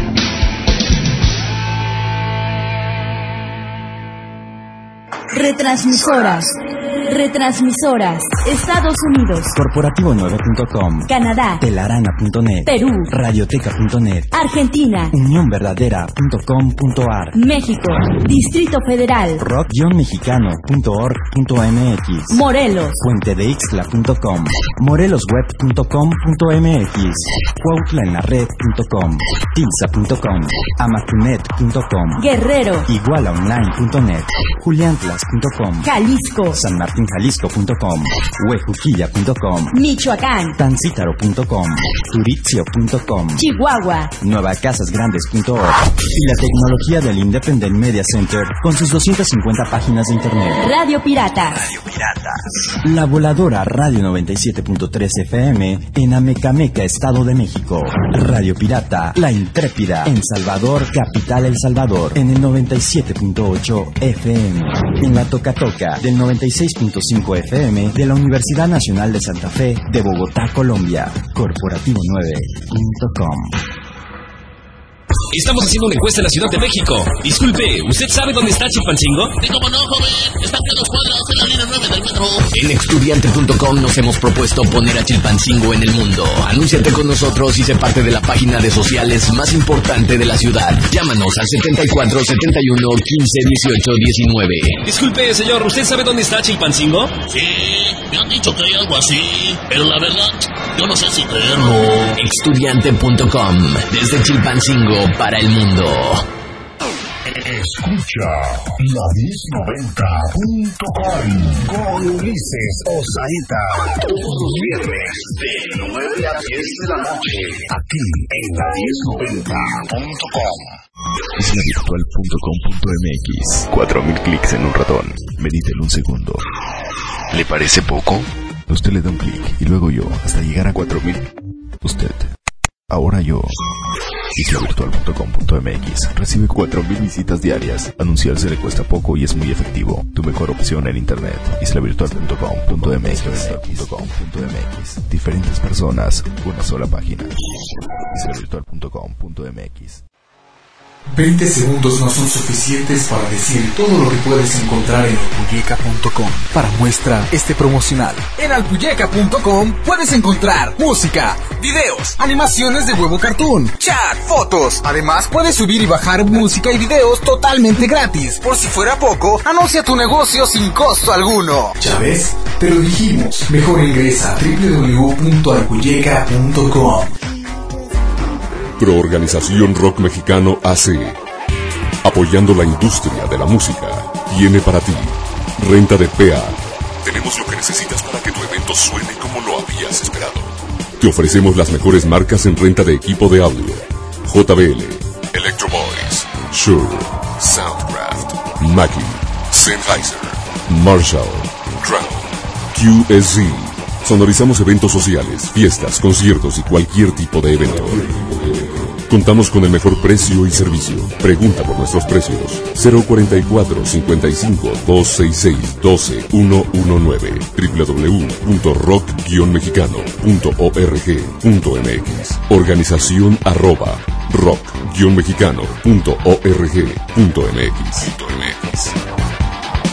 las emisoras. Retransmisoras. Estados Unidos. Corporativo9.com. Canadá. Telarana.net. Perú. Radioteca.net. Argentina. Unionverdadera.com.ar. México. Distrito Federal. rock-mexicano.org.mx. Morelos. Puentedeixtla.com. morelosweb.com.mx. cuautlaenlared.com. Tilsa.com. amatunet.com. Guerrero. igualaonline.net. juliantlas.com. Jalisco. sanmartinjalisco.com. huejuquilla.com. Michoacán. tancítaro.com. turitzio.com. Chihuahua. nuevacasasgrandes.org y la tecnología del Independent Media Center con sus 250 páginas de internet. Radio Pirata. La voladora Radio 97.3 FM en Amecameca, Estado de México. Radio Pirata, La Intrépida en Salvador, Capital El Salvador, en el 97.8 FM. En la Toca Toca del 96.5 FM de la Universidad Nacional de Santa Fe de Bogotá, Colombia. Corporativo9.com. Estamos haciendo una encuesta en la Ciudad de México. Disculpe, ¿usted sabe dónde está Chilpancingo? Sí, como no, joven. Está a dos cuadras en la línea 9 del metro. En estudiante.com nos hemos propuesto poner a Chilpancingo en el mundo. Anúnciate con nosotros y sé parte de la página de sociales más importante de la ciudad. Llámanos al 74 71 15 18 19. Disculpe, señor, ¿usted sabe dónde está Chilpancingo? Sí, me han dicho que hay algo así. Pero la verdad, yo no sé si creerlo. Estudiante.com. Desde Chilpancingo para el mundo. Escucha la 1090.com con Ulises Osaeta. Todos los viernes de 9 a 10 de la noche. Aquí en la 1090.com. islavirtual.com.mx 4000 clics en un ratón. Medita en un segundo. ¿Le parece poco? Usted le da un clic y luego yo, hasta llegar a 4000. Usted. Ahora yo. Islavirtual.com.mx recibe 4000 visitas diarias. Anunciarse le cuesta poco y es muy efectivo. Tu mejor opción en internet. Islavirtual.com.mx. Diferentes personas, una sola página. Islavirtual.com.mx. 20 segundos no son suficientes para decir todo lo que puedes encontrar en alpuyeca.com para muestra este promocional. En alpuyeca.com puedes encontrar música, videos, animaciones de huevo cartoon, chat, fotos. Además, puedes subir y bajar música y videos totalmente gratis. Por si fuera poco, anuncia tu negocio sin costo alguno. ¿Ya ves? Te lo dijimos. Mejor ingresa a www.alpuyeca.com. Proorganización Rock Mexicano AC. Apoyando la industria de la música. Tiene para ti. Renta de PA. Tenemos lo que necesitas para que tu evento suene como lo habías esperado. Te ofrecemos las mejores marcas en renta de equipo de audio. JBL, Electro Boys, Shure, Soundcraft, Mackie, Sennheiser, Marshall, Crown, QSZ. Sonorizamos eventos sociales, fiestas, conciertos y cualquier tipo de evento. Contamos con el mejor precio y servicio. Pregunta por nuestros precios. 044 55 266 12 119 www.rock-mexicano.org.mx Organización arroba rock-mexicano.org.mx